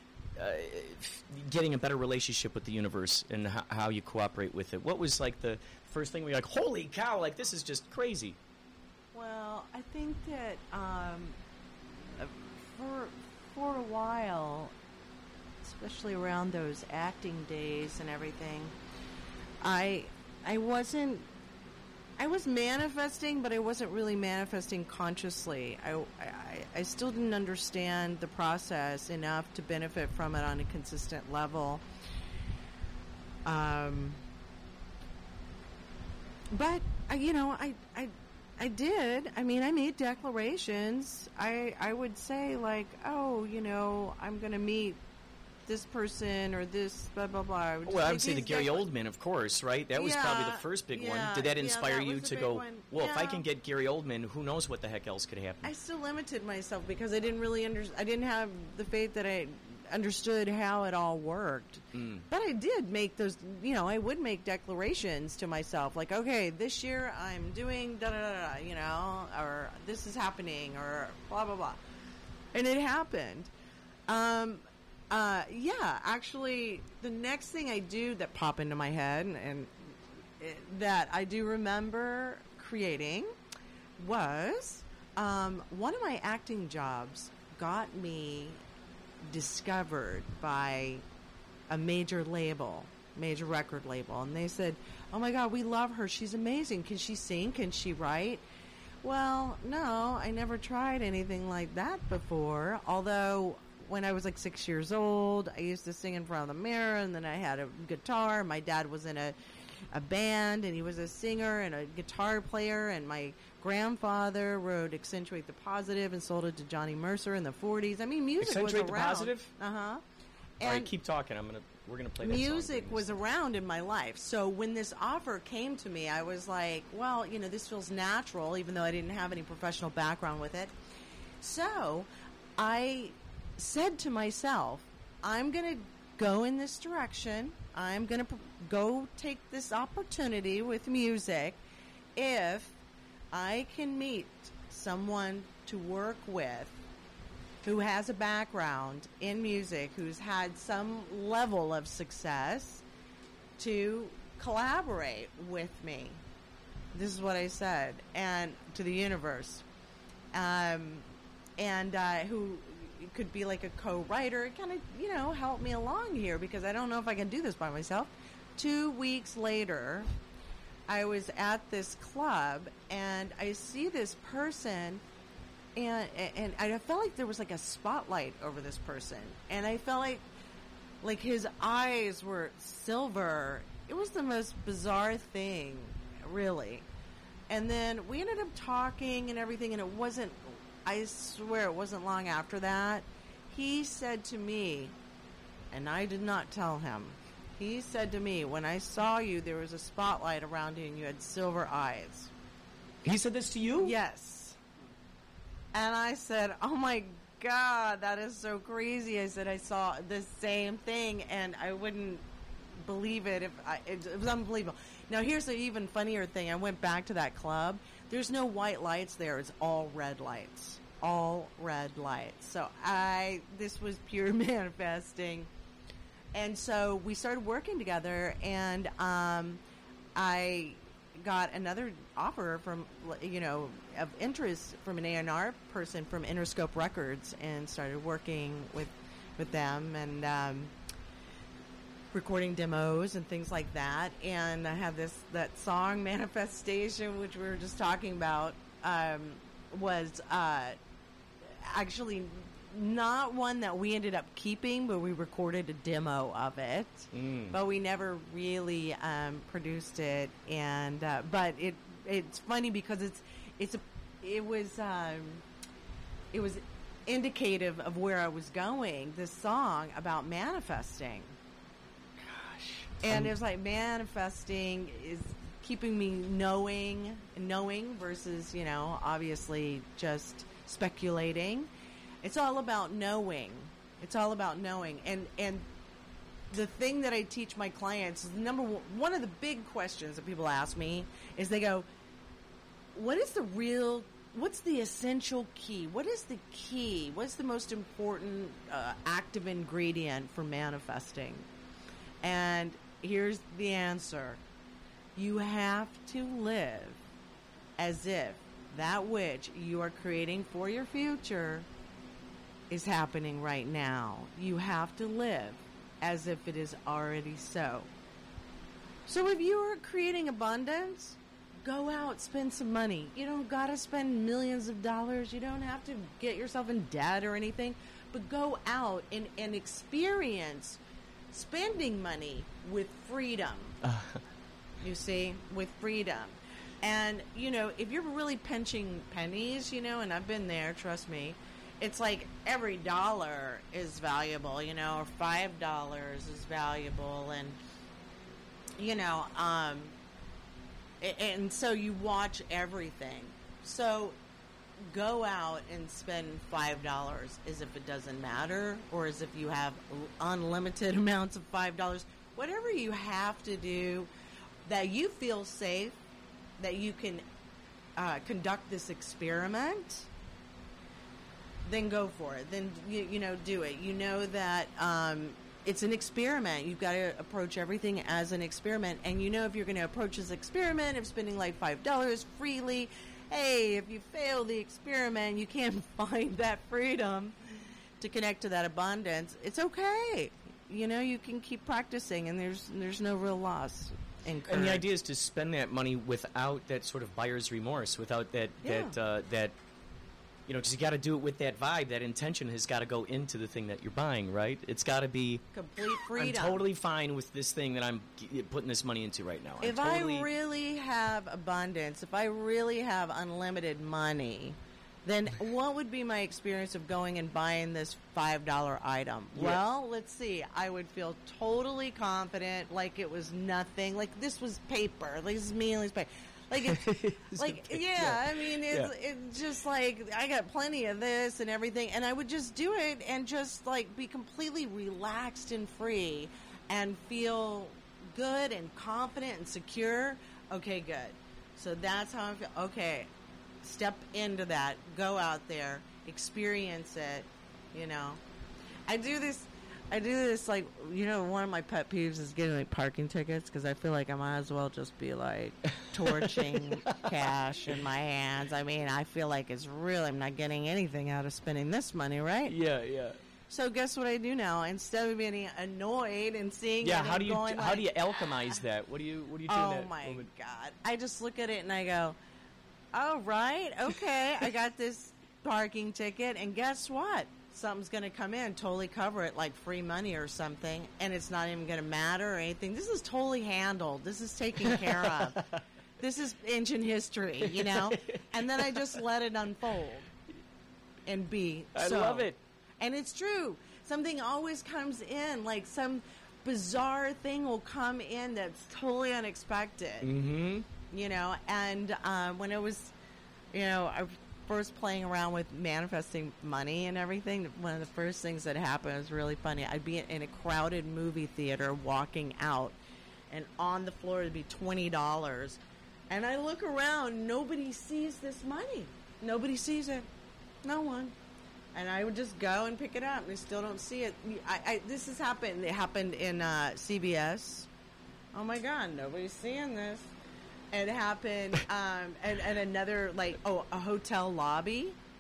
uh, getting a better relationship with the universe and h- how you cooperate with it? What was like the first thing where you're like, "Holy cow! Like this is just crazy." Well, I think that um, for for a while, especially around those acting days and everything, I I wasn't I was manifesting, but I wasn't really manifesting consciously. I, I, I still didn't understand the process enough to benefit from it on a consistent level. Um, but I, you know, I, I, I did. I mean, I made declarations. I, I would say like, oh, you know, I'm going to meet this person or this blah blah blah. I would just Well, I would say the Gary Oldman, of course, right? That was probably the first big one. Did that yeah, inspire that you to go? one. Well, if I can get Gary Oldman, who knows what the heck else could happen? I still limited myself because I didn't really under. I didn't have the faith that I understood how it all worked. Mm. But I did make those. You know, I would make declarations to myself, like, okay, this year I'm doing da da da da. You know, or this is happening, or blah blah blah, and it happened. Um, uh, yeah, actually, the next thing I do that pop into my head and, and that I do remember creating was um, one of my acting jobs got me discovered by a major label, major record label, and they said, "Oh my God, we love her. She's amazing. Can she sing? Can she write?" Well, no, I never tried anything like that before. Although when I was like six years old, I used to sing in front of the mirror, and then I had a guitar. My dad was in a a band, and he was a singer and a guitar player. And my grandfather wrote "Accentuate the Positive" and sold it to Johnny Mercer in the '40s. I mean, music Accentuate was the around. Positive? Uh huh. All right, keep talking. I'm gonna. we're gonna play that music was around in my life. So when this offer came to me, I was like, well, you know, this feels natural, even though I didn't have any professional background with it. So I said to myself, I'm going to go in this direction. I'm going to pr- go take this opportunity with music if I can meet someone to work with who has a background in music, who's had some level of success, to collaborate with me. This is what I said, and to the universe, um, and uh, who could be like a co-writer, kind of you know help me along here because I don't know if I can do this by myself. Two weeks later, I was at this club and I see this person and and I felt like there was like a spotlight over this person and I felt like like his eyes were silver. It was the most bizarre thing, really. And then we ended up talking and everything and it wasn't I swear it wasn't long after that. He said to me, and I did not tell him. He said to me, when I saw you, there was a spotlight around you and you had silver eyes. He said this to you? Yes. And I said, "Oh my god, that is so crazy." I said I saw the same thing and I wouldn't believe it if I, it, it was unbelievable. Now here's the even funnier thing. I went back to that club. There's no white lights there. It's all red lights. All red lights. So I this was pure manifesting. And so we started working together and um I got another offer from you know of interest from an A&R person from Interscope Records and started working with with them and um, recording demos and things like that and I have this that song manifestation which we were just talking about um, was uh, actually not one that we ended up keeping but we recorded a demo of it Mm. but we never really um, produced it. And uh, but it it's funny because it's it's a it was um, it was indicative of where I was going. This song about manifesting. And it's like manifesting is keeping me knowing knowing versus you know obviously just speculating. It's all about knowing. It's all about knowing and and the thing that I teach my clients is number one, one of the big questions that people ask me is they go, "What is the real? What's the essential key? What is the key? What's the most important uh, active ingredient for manifesting?" And here's the answer: You have to live as if that which you are creating for your future is happening right now. You have to live as if it is already so. So if you are creating abundance, go out, spend some money. You don't got to spend millions of dollars. You don't have to get yourself in debt or anything, but go out and, and experience spending money with freedom. you see, with freedom. And, you know, if you're really pinching pennies, you know, and I've been there, trust me, it's like every dollar is valuable, you know, or five dollars is valuable, and you know, um, and so you watch everything. So go out and spend five dollars as if it doesn't matter, or as if you have unlimited amounts of five dollars. Whatever you have to do that you feel safe, that you can uh, conduct this experiment then go for it. Then you, you know do it. You know that um, it's an experiment. You've got to approach everything as an experiment, and you know if you're going to approach this experiment of spending like five dollars freely. Hey, if you fail the experiment, you can't find that freedom to connect to that abundance. It's okay. You know, you can keep practicing, and there's there's no real loss. And the idea is to spend that money without that sort of buyer's remorse, without that Yeah. that uh, that you know, because you got to do it with that vibe. That intention has got to go into the thing that you're buying, right? It's got to be. complete freedom. I'm totally fine with this thing that I'm g- putting this money into right now. I'm if totally, I really have abundance, if I really have unlimited money, then what would be my experience of going and buying this five dollar item? Yeah. Well, let's see. I would feel totally confident, like it was nothing. Like this was paper. Like this is meaningless paper. Like it's like big- yeah, I mean it's Yeah. it's just like I got plenty of this and everything, and I would just do it and just like be completely relaxed and free, and feel good and confident and secure. Okay, good. So that's how I feel. Okay, step into that. Go out there, experience it. You know, I do this. I do this like you know one of my pet peeves is getting like parking tickets because I feel like I might as well just be like torching cash in my hands. I mean, I feel like it's really I'm not getting anything out of spending this money, right? Yeah, yeah. So guess what I do now? Instead of being annoyed and seeing Yeah, how do you going how like, do you alchemize that? What do you what do you do Oh my moment? god! I just look at it and I go, "All right, okay, I got this parking ticket, and guess what? Something's going to come in, totally cover it, like free money or something, and it's not even going to matter or anything. This is totally handled. This is taken care of. This is ancient history, you know. and then I just let it unfold and be. I so. love it. And it's true. Something always comes in, like some bizarre thing will come in that's totally unexpected. Mm-hmm. You know, and uh, when it was, you know, I first playing around with manifesting money and everything, one of the first things that happened was really funny. I'd be in a crowded movie theater walking out, and on the floor would be $20. And I look around, nobody sees this money. Nobody sees it. No one and I would just go and pick it up. and I still don't see it. I, I this has happened. It happened in uh, CBS. Oh my God, nobody's seeing this. It happened um, at, at another like oh a hotel lobby.